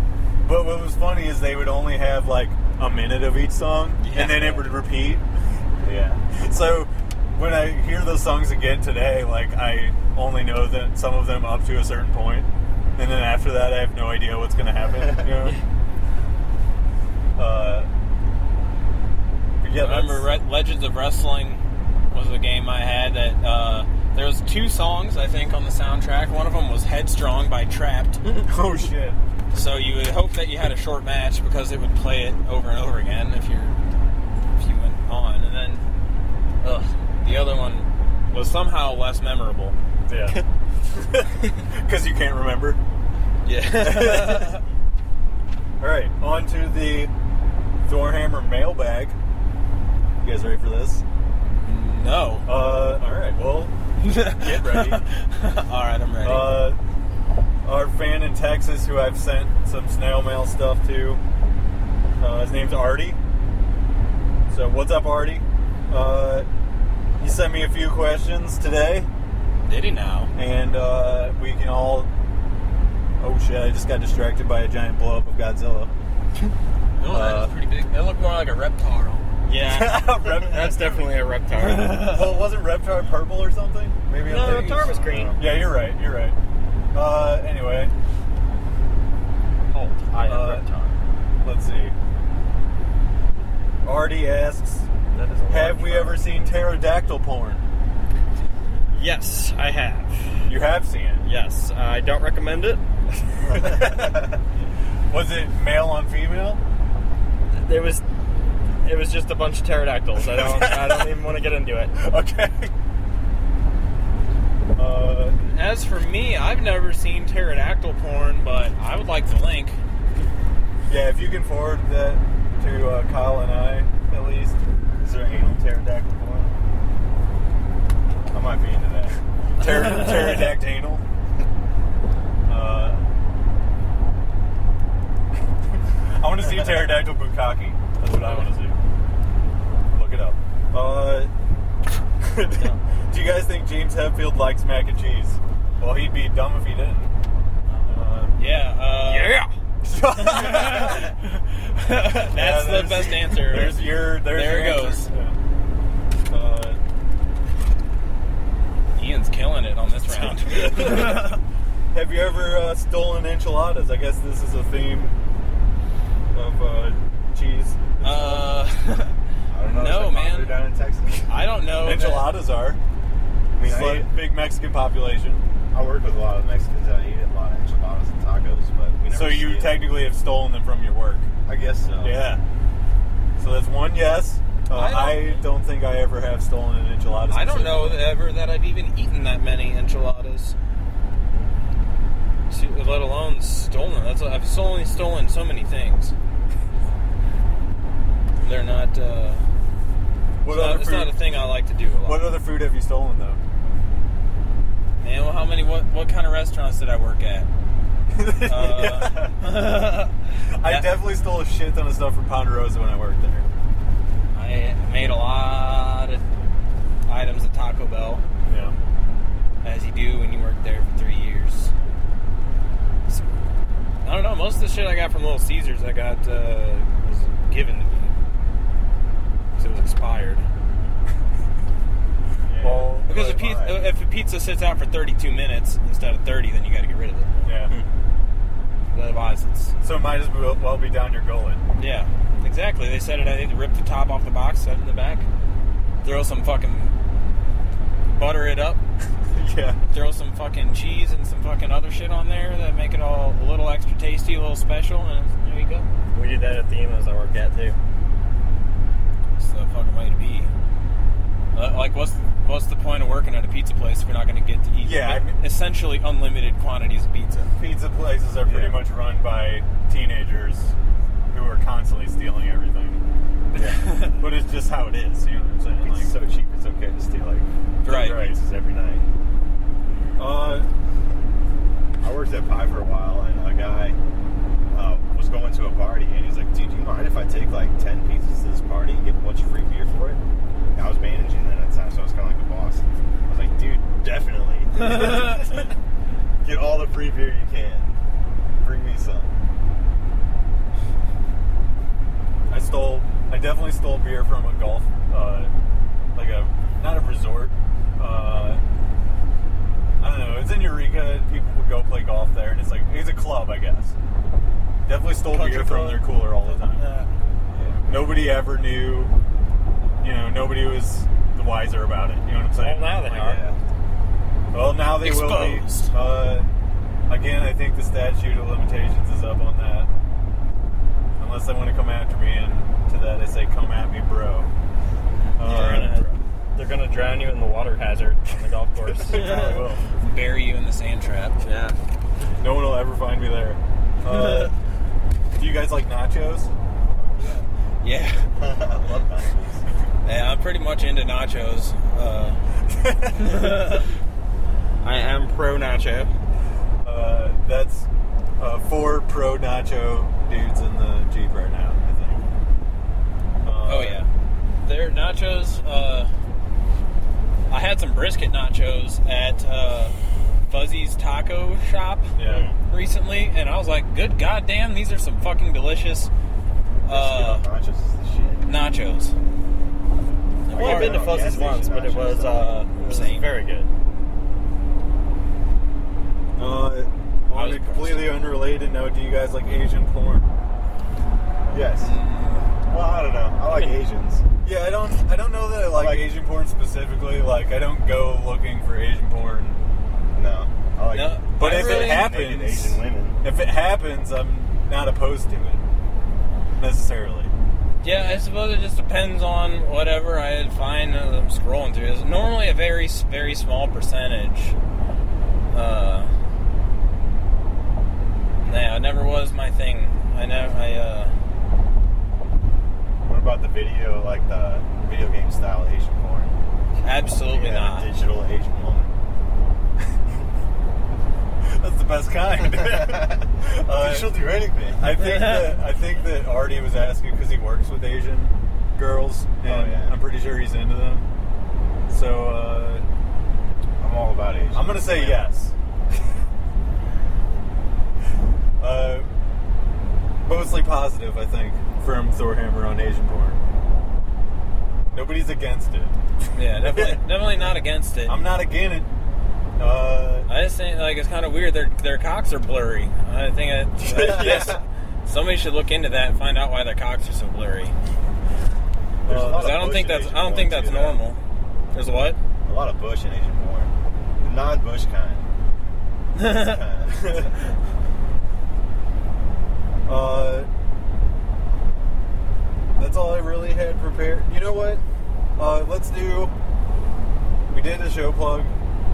But what was funny is they would only have like a minute of each song, and then it would repeat. Yeah. So when I hear those songs again today, like I only know that some of them up to a certain point, and then after that, I have no idea what's going to happen. You know? uh, but yeah, I remember that's- Re- Legends of Wrestling was a game I had that uh, there was two songs I think on the soundtrack. One of them was Headstrong by Trapped. Oh shit! so you would hope that you had a short match because it would play it over and over again if you if you went on. And then ugh, the other one was somehow less memorable. Yeah, because you can't remember. Yeah. All right, on to the Thorhammer mailbag. You guys ready for this? no. Uh, all right. Well, get ready. All right, I'm ready. Uh, our fan in Texas who I've sent some snail mail stuff to. Uh, his name's Artie. So what's up, Artie? Uh, he sent me a few questions today, Did he now? and uh, we can all. Oh shit! I just got distracted by a giant blow up of Godzilla. Oh, that Uh, is pretty big. That looked more like a reptile. Yeah. Rep- That's definitely a reptile. well, wasn't Reptar purple or something? Maybe I'm no, thinking- reptile was green. Yeah, you're right. You're right. Uh, anyway, Oh, I am Uh, reptile. Let's see. Artie asks, That is a large Have we crowd. ever seen pterodactyl porn? Yes, I have. You have seen it. Yes, I don't recommend it. Was it male on female? It was, it was just a bunch of pterodactyls. I don't, I don't even want to get into it. Okay. Uh, As for me, I've never seen pterodactyl porn, but I would like the link. yeah, if you can forward that to uh, Kyle and I, at least. Is there anal pterodactyl porn? I might be into that. Pter- pterodactyl. Uh, I want to see pterodactyl bukkake. That's what I want to see. Look it up. Uh, do you guys think James Hetfield likes mac and cheese? Well, he'd be dumb if he didn't. Uh, Yeah. Uh, That's Yeah, the there's- best answer. There's your. There's There your it answer. Yeah. Uh, Ian's killing it on this round. Uh, Have you ever uh, stolen enchiladas? I guess this is a theme of uh, cheese. uh, I don't know. is No, that popular man. Down in Texas. I don't know. that- enchiladas are. I mean, It's I, like big Mexican population. I work with a lot of Mexicans. I eat a lot of enchiladas and tacos, but we never. So you steal. technically have stolen them from your work. I guess so. Yeah. So that's one yes. Uh, I, I don't, don't- think I ever have stolen an enchilada. I don't know specifically. that ever that I've even eaten that many enchiladas. To, let alone stolen. That's what, I've so- only stolen so many things. They're not. Uh, What it's not, other it's food? not a thing I like to do a lot. what other food have you stolen though? Man, well, how many? What what kind of restaurants did I work at? Uh, I yeah, definitely stole a shit ton of stuff from Ponderosa when I worked there. I made a lot of items at Taco Bell, Yeah. as you do when you work there for three years. So, I don't know. Most of the shit I got from Little Caesars, I got uh, was given to me, so it was expired. Yeah. Well, Because but- if, pizza, if a pizza sits out for 32 minutes instead of 30, then you got to get rid of it. yeah. Otherwise, it's So it might as well well be down your gullet. Yeah, exactly. They said it. I think they ripped the top off the box, set it in the back, throw some fucking butter it up, yeah. throw some fucking cheese and some fucking other shit on there that make it all a little extra tasty, a little special, and there you go. We did that at the emos I worked at too. It's the fucking way to be. Uh, Like, what's what's the point of working at a pizza place if you're not going to get to eat Yeah, I mean- essentially unlimited quantities of pizza? Pizza places are pretty Yeah. much run by teenagers who are constantly stealing everything. yeah. But it's just how it is, you know what I'm saying? it's Like, so cheap. It's okay to steal like Right. three places every night. uh, I worked at Pie for a while, and a guy uh, was going to a party, and he's like, "Dude, do you mind if I take like ten pieces to this party and get a bunch of free beer for it?" And I was managing then at the time, so I was kind of like the boss. I was like, "Dude, definitely get all the free beer you can. Bring me some." I stole, I definitely stole beer from a golf, uh, like a, not a resort. Uh, I don't know, it's in Eureka. and People would go play golf there, and it's like, it's a club, I guess. Definitely stole Country beer from club. their cooler all the time. Uh, Nobody ever knew, you know, nobody was the wiser about it. You know what I'm saying? Well, now they Like, are. Well, now they Exposed. will be. Uh, again, I think the statute of limitations is up on that. Unless they want to come after me, and to that I say, come at me, bro. Uh, They're gonna- They're gonna drown you in the water hazard on the golf course. they probably will. bury you in the sand trap. Yeah. No one will ever find me there. Uh, do you guys like nachos? Yeah. I love that. Yeah, I'm pretty much into nachos. Uh, I am pro nacho. Uh, that's uh, four pro nacho dudes in the Jeep right now, I think. Uh, oh yeah, their nachos. Uh, I had some brisket nachos at uh, Fuzzy's Taco Shop Yeah. recently, and I was like, "Good goddamn, these are some fucking delicious uh, nachos is the shit. nachos." I've only been to Gas Fuzzy's station once, but it nachos, was, though. uh, it was Same. very good. Uh, Mm. I on was a completely unrelated note, do you guys like Asian porn? Yes. Well, I don't know. I like mean- Asians. Yeah, I don't. I don't know that I like, Like- Asian porn specifically. Like, I don't go looking for Asian porn. No. I like No, But I if really- it happens, naked Asian women. if it happens, I'm not opposed to it necessarily. Yeah, I suppose it just depends on whatever I find as I'm scrolling through. It's normally a very, very small percentage. Uh, yeah, it never was my thing. I never, I, uh, What about the video, like the video game style Asian porn? absolutely Yeah, not. the Digital Asian woman. That's the best kind. Uh, she'll do anything. I think that I think that Artie was asking because he works with Asian girls, and Oh, yeah. I'm pretty sure he's into them. So uh, I'm all about Asian. I'm gonna say women. yes. uh, mostly positive, I think, from Thorhammer on Asian porn. Nobody's against it. Yeah, definitely, definitely not against it. I'm not against it. Uh, I just think like it's kind of weird. Their their cocks are blurry. I think it, yes. somebody should look into that and find out why their cocks are so blurry. There's a lot 'Cause of Uh, I don't bush think in that's Asian I don't think porn, that's too, though. normal. There's what? A lot of bush in Asian porn. The non-bush kind. Kind. Uh, that's all I really had prepared. You know what? Uh, let's do. We did a show plug.